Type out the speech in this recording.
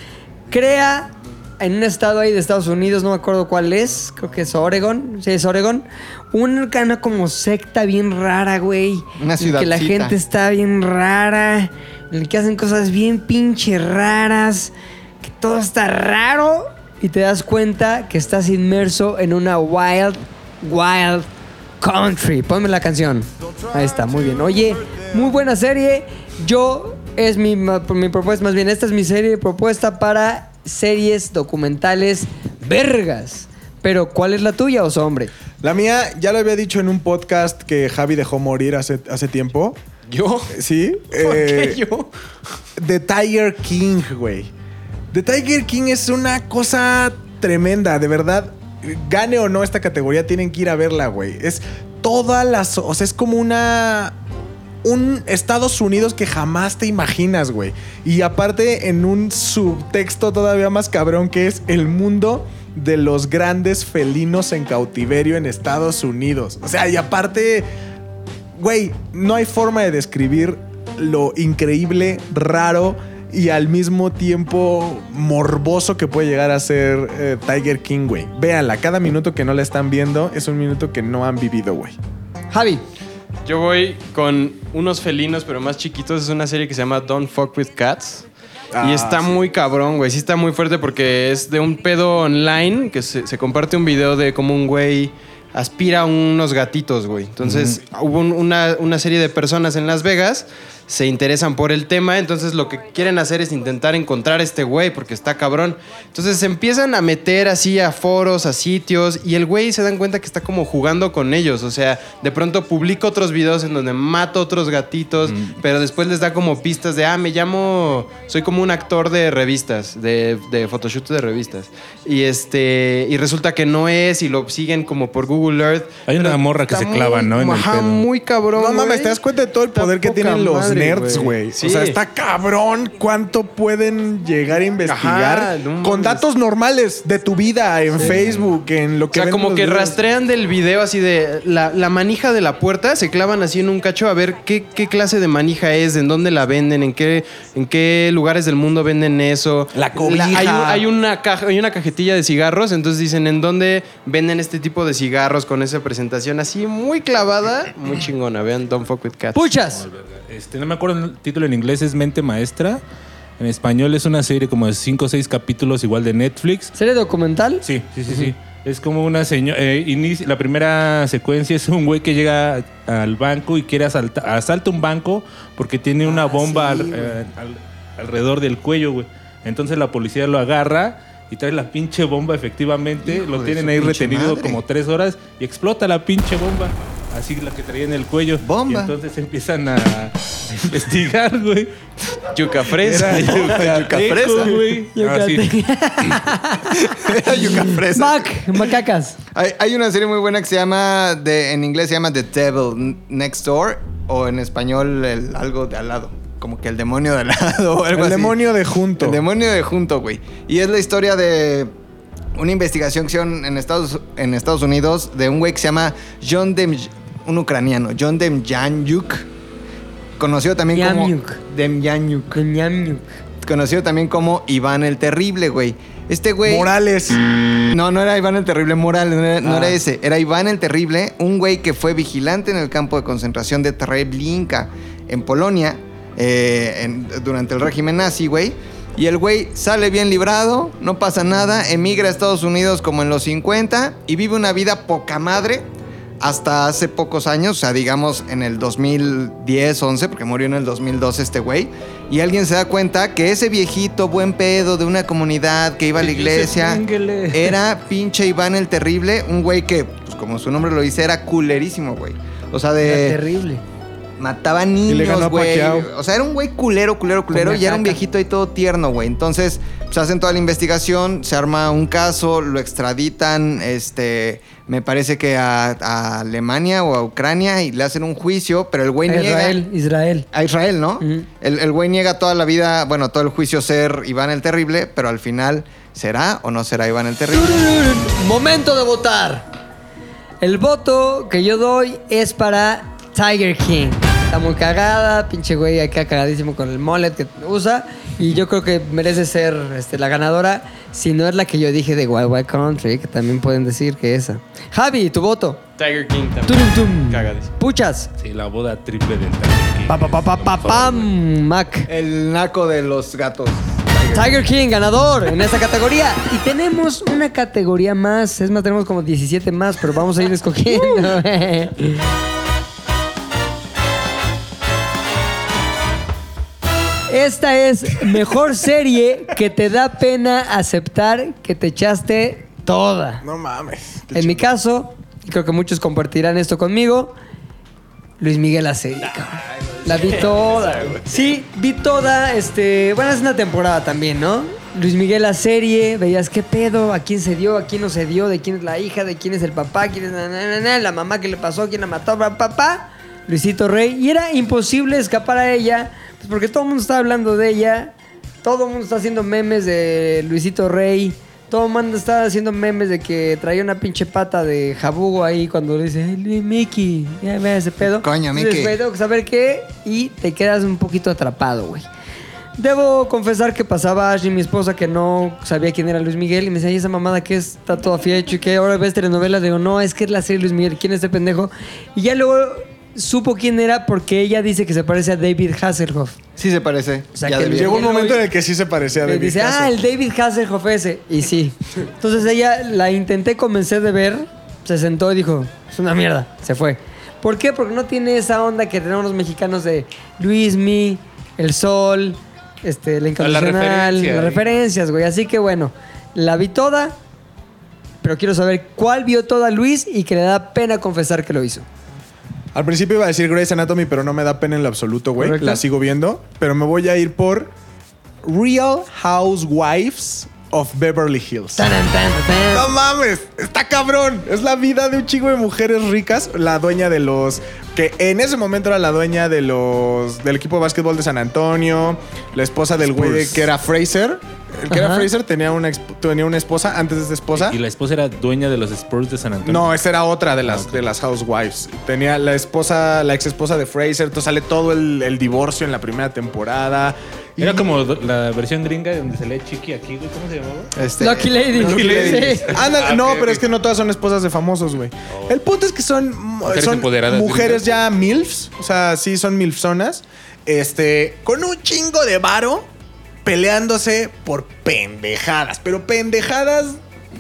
crea en un estado ahí de Estados Unidos, no me acuerdo cuál es, creo que es Oregon, sí, es Oregon, una, una como secta bien rara, güey. Una en Que la ciudadcita. gente está bien rara, en el que hacen cosas bien pinche raras, que todo está raro y te das cuenta que estás inmerso en una wild, wild country. Ponme la canción. Ahí está, muy bien. Oye, muy buena serie. Yo, es mi, ma- mi propuesta, más bien, esta es mi serie de propuesta para series documentales vergas. Pero, ¿cuál es la tuya, oso hombre? La mía, ya lo había dicho en un podcast que Javi dejó morir hace, hace tiempo. ¿Yo? Sí. ¿Por eh, qué yo? The Tiger King, güey. The Tiger King es una cosa tremenda, de verdad. Gane o no esta categoría, tienen que ir a verla, güey. Es todas las... O sea, es como una... Un Estados Unidos que jamás te imaginas, güey. Y aparte en un subtexto todavía más cabrón que es el mundo de los grandes felinos en cautiverio en Estados Unidos. O sea, y aparte... Güey, no hay forma de describir lo increíble, raro y al mismo tiempo morboso que puede llegar a ser eh, Tiger King, güey. Véanla, cada minuto que no la están viendo es un minuto que no han vivido, güey. Javi. Yo voy con unos felinos, pero más chiquitos. Es una serie que se llama Don't Fuck with Cats. y está muy cabrón, güey. Sí está muy fuerte porque es de un pedo online que se, se comparte un video de cómo un güey aspira a unos gatitos, güey. Entonces hubo un- una, una serie de personas en Las Vegas, se interesan por el tema, entonces lo que quieren hacer es intentar encontrar a este güey porque está cabrón. Entonces se empiezan a meter así a foros, a sitios, y el güey se dan cuenta que está como jugando con ellos. O sea, de pronto publica otros videos en donde mato otros gatitos, Mm. pero después les da como pistas de, ah, me llamo, soy como un actor de revistas, de, de photoshoot de revistas. Y este, y resulta que no es, y lo siguen como por Google Earth. Hay una Pero morra que está se clava, ¿no? En el ajá, pedo. muy cabrón. No mames, güey. ¿te das cuenta de todo el Está poder que poca tienen los madre, nerds, güey? Sí. O sea, está cabrón cuánto pueden llegar a investigar Ajá, no con mames. datos normales de tu vida en Facebook, en lo O que... sea, ven como los que videos. rastrean del video así de la, la manija de la puerta, se clavan así en un cacho a ver qué, qué clase de manija es, en dónde la venden, en qué, en qué lugares del mundo venden eso. La cobija. hay, un- hay una caja, hay una cajetilla de cigarros, entonces dicen en dónde venden este tipo de cigarros con esa presentación así muy clavada, muy chingona. Vean, don't fuck with cats. Puchas. Este, no me acuerdo el título en inglés, es Mente Maestra. En español es una serie como de 5 o 6 capítulos, igual de Netflix. ¿Serie documental? Sí, sí, sí, sí. Es como una señora. la primera secuencia es un güey que llega al banco y quiere asaltar. Asalta un banco porque tiene una Ah, bomba al- eh, al- alrededor del cuello, güey. Entonces la policía lo agarra y trae la pinche bomba, efectivamente. lo de tienen su ahí pinche retenido madre. como tres horas y explota la pinche bomba. Así la que traía en el cuello. Bomba. Y entonces empiezan a investigar, güey. Yuca fresa. Era yucateco, güey. Ah, sí. Yuca fresa. Mac, macacas. Hay, hay una serie muy buena que se llama, de- en inglés se llama The Devil Next Door, o en español el- algo de al lado, como que el demonio de al lado o algo El así. demonio de junto. El demonio de junto, güey. Y es la historia de una investigación que hicieron en Estados, en Estados Unidos de un güey que se llama John Dem... Un ucraniano, John Demjanjuk, conocido también como... Yamyuk. Demjanjuk. Ñam. Conocido también como Iván el Terrible, güey. Este güey... Morales. No, no era Iván el Terrible Morales, no era, no era ese. Era Iván el Terrible, un güey que fue vigilante en el campo de concentración de Treblinka, en Polonia, eh, en- durante el régimen nazi, güey. Y el güey sale bien librado, no pasa nada, emigra a Estados Unidos como en los 50 y vive una vida poca madre hasta hace pocos años, o sea, digamos en el 2010, 11, porque murió en el 2012 este güey. Y alguien se da cuenta que ese viejito buen pedo de una comunidad que iba a la iglesia era pinche Iván el Terrible, un güey que, pues como su nombre lo dice, era culerísimo, güey. O sea, Eh, de. Terrible. Mataba le ganó niños, a güey. Pacquiao. O sea, era un güey culero, culero, culero. Comía Y era un caca. viejito ahí todo tierno, güey. Entonces, pues hacen toda la investigación, se arma un caso, lo extraditan, este. Me parece que a, a Alemania o a Ucrania y le hacen un juicio, pero el güey niega. Israel, Israel. A Israel, ¿no? Ujú. El el güey niega toda la vida, bueno, todo el juicio ser Iván el Terrible, pero al final, ¿será o no será Iván el Terrible? Momento de votar. El voto que yo doy es para Tiger King. Está muy cagada, pinche güey acá cagadísimo con el mullet que usa. Y yo creo que merece ser este, la ganadora, si no es la que yo dije de Wild Wild Country, que también pueden decir que esa. Javi, tu voto. Tiger King también. Turum, tum. Cagadísimo. Puchas. Sí, la boda triple del Tiger King. Pa, pa, pa, pa, pa, pam, Mac. El naco de los gatos. Tiger King, ganador en esta categoría. Y tenemos una categoría más. Es más, tenemos como 17 más, pero vamos a ir escogiendo. Esta es mejor serie que te da pena aceptar que te echaste toda. No mames. En mi caso, y creo que muchos compartirán esto conmigo, Luis Miguel Acevedo. La vi toda. Sí, vi toda, este, bueno, es una temporada también, ¿no? Luis Miguel la serie, veías qué pedo, a quién se dio, a quién no se dio, de quién es la hija, de quién es el papá, quién es na, na, na, na, la mamá que le pasó, quién la mató, papá, papá, Luisito Rey. Y era imposible escapar a ella, pues porque todo el mundo está hablando de ella, todo el mundo está haciendo memes de Luisito Rey. Todo el mundo está haciendo memes de que traía una pinche pata de jabugo ahí cuando le dice, "Ay, Luis Mickey, ya ve ese pedo. Coño, Entonces, Mickey. güey, tengo que saber qué y te quedas un poquito atrapado, güey. Debo confesar que pasaba Ashley, mi esposa, que no sabía quién era Luis Miguel, y me decía, "Ay, esa mamada que es? está toda hecho y que ahora ves telenovelas. Digo, no, es que es la serie Luis Miguel, ¿quién es este pendejo? Y ya luego supo quién era porque ella dice que se parece a David Hasselhoff. Sí se parece. O sea, Ya que debía. Llegó un Ya lo momento vi. en el que sí se parecía a Le David dice, Hasselhoff. ah, el David Hasselhoff ese. Y sí. Entonces ella la intenté convencer de ver, se sentó y dijo, es una mierda, se fue. ¿Por qué? Porque no tiene esa onda que tenemos los mexicanos de Luismi, El Sol, este, la Incondicional, referencia, las eh. referencias, güey. Así que bueno, la vi toda, pero quiero saber cuál vio toda Luis y que le da pena confesar que lo hizo. Al principio iba a decir Grey's Anatomy, pero no me da pena en lo absoluto, güey. Correcto. La sigo viendo. Pero me voy a ir por Real Housewives of Beverly Hills. Taran, tan, tan. ¡No mames! ¡Está cabrón! Es la vida de un chico de mujeres ricas, la dueña de los. que en ese momento era la dueña de los. del equipo de básquetbol de San Antonio, la esposa del güey de- que era Fraser. El que era Ajá. Fraser tenía una, exp- tenía una esposa antes de esta ¿Ah? esposa. Y la esposa era dueña de los Spurs de San Antonio. No, esa era otra de las, de las housewives. Tenía la esposa, la ex esposa de Fraser. Entonces sale todo el, el divorcio en la primera temporada. Y- Era como do- la versión gringa donde se lee chiqui aquí, güey. ¿Cómo se llamaba? Este, Lucky Lady. Lucky Lady. Sí. Ándale, Ah, no, pero es que no todas son esposas de famosos, güey. El punto es que son, Oh. Mujeres son empoderadas, mujeres gringas. ya MILFs, o sea, sí son MILFzonas, este, con un chingo de varo peleándose por pendejadas, pero pendejadas